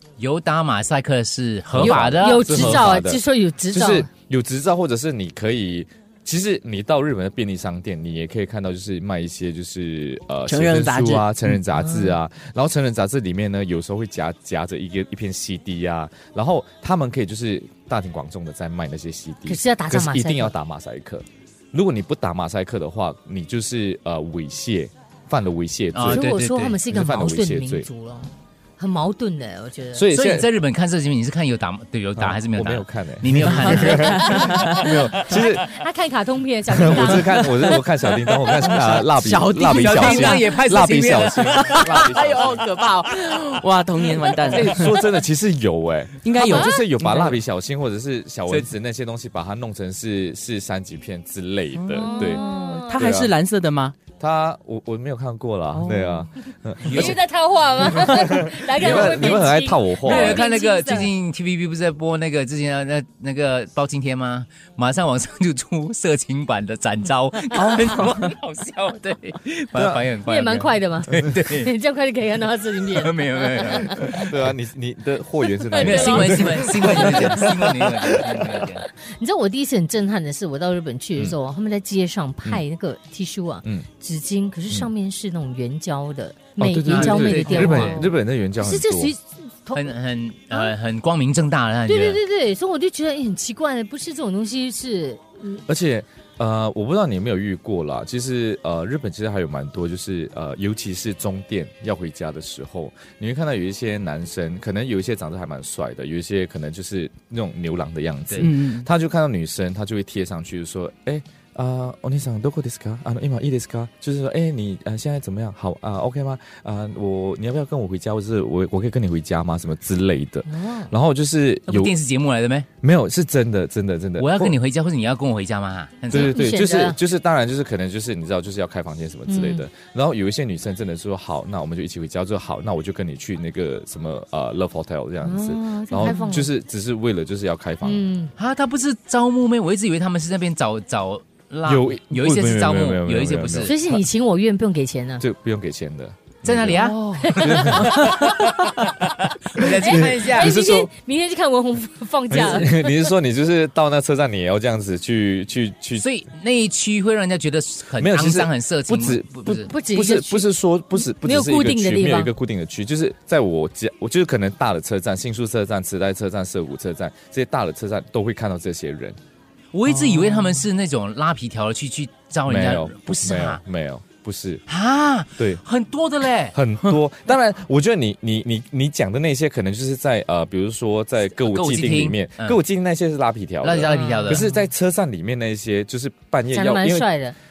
有打马赛克是合法的，有是执合照法啊，的据说有执就照，是有执照或者是你可以。其实你到日本的便利商店，你也可以看到，就是卖一些就是呃成人杂写志真书啊、成人杂志啊，然后成人杂志里面呢，有时候会夹夹着一个一片 CD 啊，然后他们可以就是大庭广众的在卖那些 CD，可是要打上马可是一赛定要克，打马赛克。如果你不打马赛克的话，你就是呃猥亵，犯了猥亵罪。啊所以对我对说对他们是一个你是犯了矛盾猥的亵罪民族了，很矛盾的，我觉得。所以所以现你在日本看色情片，你是看有打对有打还是没有啊我打没？有看欸诶、你没有看， 没有。其实他看卡通 片，小叮我当是看我是我看小叮当，我看啊蜡笔小叮蜡笔小小叮当也拍新，色蜡情笔片小了新，蜡笔哎小呦，可怕、 哦！哇，童年完蛋了，新。说真的，其实有诶，应该有他们就是有把蜡笔小新或者是小蚊子那些东西，把它弄成是是三级片之类的。哦对，它还是蓝色的吗？他我我没有看过啦，对啊，你是在套话 吗？来你个们你们很爱套我话没对有啊人看那个变青色最近 TVB 不是在播那个之前的那那个包青天吗？马上网上就出色情版的展昭，哦很好笑，对，反啊正反应很你快，也蛮快的，的 嘛，对， 你这样快就可以看到他视频片。没有没有。没有对啊，你你的货源是哪里？啊没有新闻，新闻，新闻你讲，新闻你讲，你知道我第一次很震撼的是，我到日本去的时候，他们在街上派那个 T 恤啊、嗯纸巾，可是上面是那种援交的哦美对对援交对妹对的日电话。本日本人的援交可很是这多，谁？同很很呃很光明正大的感觉。对哦对对对，所以我就觉得、哎很奇怪不是这种东西是而且呃，我不知道你有没有遇过啦。其实呃，日本其实还有蛮多，就是呃，尤其是中电要回家的时候，你会看到有一些男生，可能有一些长得还蛮帅的，有一些可能就是那种牛郎的样子，对嗯，他就看到女生，他就会贴上去就说，哎、啊，お兄さんどこですか？あの今いいですか？就是说，哎、你呃现在怎么样？好啊、o k 吗？啊、我你要不要跟我回家？或者是我我可以跟你回家吗？什么之类的。哦，然后就是那有不电视节目来的咩？没有是真的，真的真的。我要跟或你回家，或者你要跟我回家吗？这样子对对你对，选就择是就是，当然就是可能就是你知道就是要开房间什么之类嗯的。然后有一些女生真的说好，那我们就一起回家，就好，那我就跟你去那个什么呃 Love Hotel 这样子。哦这然个开放后了就是只是为了就是要开房，嗯，啊，他不是招募咩？我一直以为他们是那边找找拉，有有一些是招没有募没有，没有有一些没有不是没有所以是你情我愿，不用给钱啊呢、就不用给钱的。在哪里哎啊？ 我再去看一下哎，你是明说哎天明天去看文红放那假个？了 你。是你是说你就是到那车站你也要这样子去去去？所以那一区会让人家觉得很没有其肮实脏、很色情，不止不不是 不止一不个是区不是说不是不没只有是一固个定的区地没有一方个固定的区，就是在我家，我就是可能大的车站，新宿车站、池袋车站、涩谷车站这些大的车站都会看到这些人。我一直以为他们是那种拉皮条的去去招人没家有，，哦不是没有啊，没有，不是，啊，对。很多的嘞，很多，当然，我觉得你你你你讲的那些，可能就是在呃，比如说在歌歌舞舞伎伎町里町面，嗯歌舞伎町那些是拉皮条拉的，拉皮条的，可是，在车站里面那些，就是半夜长得要，蛮因为帅的，